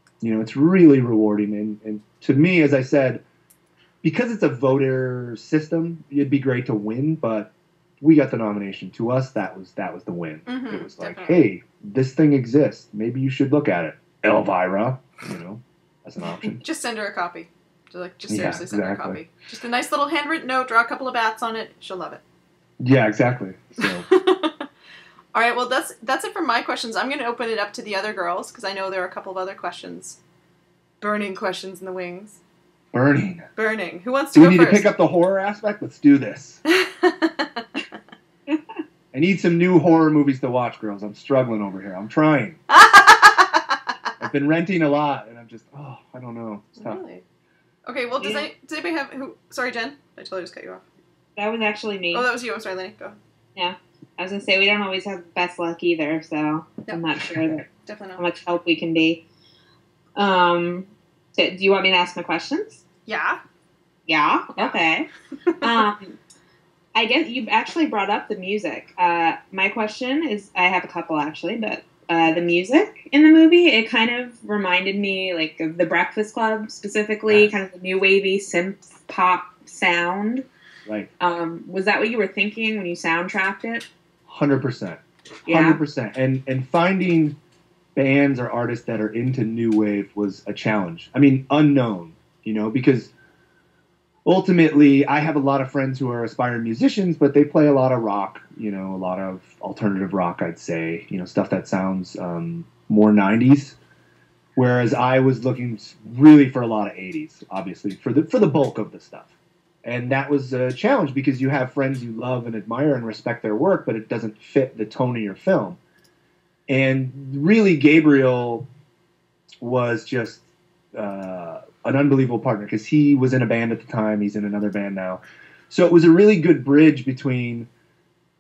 You know, it's really rewarding. And, and to me, as I said, because it's a voter system, it'd be great to win, but we got the nomination. To us, that was that was the win. Mhm, it was like, definitely. hey, this thing exists. Maybe you should look at it. Elvira, you know, as an option. Just send her a copy. Just like, just Yeah, seriously send her a copy. Just a nice little handwritten note. Draw a couple of bats on it. She'll love it. Yeah, exactly. So All right. Well, that's that's it for my questions. I'm going to open it up to the other girls because I know there are a couple of other questions, burning questions in the wings. burning. Burning. Who wants to Do we need first? to pick up the horror aspect? Let's do this. I need some new horror movies to watch, girls. I'm struggling over here. I'm trying. I've been renting a lot, and I'm just, oh, I don't know. It's tough. really? Okay. Well, does, Yeah. any, does anybody have who? Sorry, Jen. I totally just cut you off. That was actually me. Oh, that was you. I'm sorry, Linnie. Go. I was gonna say we don't always have the best luck either, so I'm not sure that Definitely how much help we can be. Um, so do you want me to ask my questions? Yeah. Yeah. Okay. um, I guess you actually brought up the music. Uh, my question is, I have a couple actually, but uh, the music in the movie it kind of reminded me like of the Breakfast Club specifically, Yes. kind of the new wavy synth pop sound. Right. Um, was that what you were thinking when you soundtracked it? Hundred percent. Hundred percent. And and finding bands or artists that are into new wave was a challenge. I mean, unknown, you know, because ultimately I have a lot of friends who are aspiring musicians, but they play a lot of rock, you know, a lot of alternative rock, I'd say, you know, stuff that sounds um, more '90s. Whereas I was looking really for a lot of '80s, obviously for the for the bulk of the stuff. And that was a challenge because you have friends you love and admire and respect their work, but it doesn't fit the tone of your film. And really, Gabriel was just uh, an unbelievable partner because he was in a band at the time. He's in another band now. So it was a really good bridge between.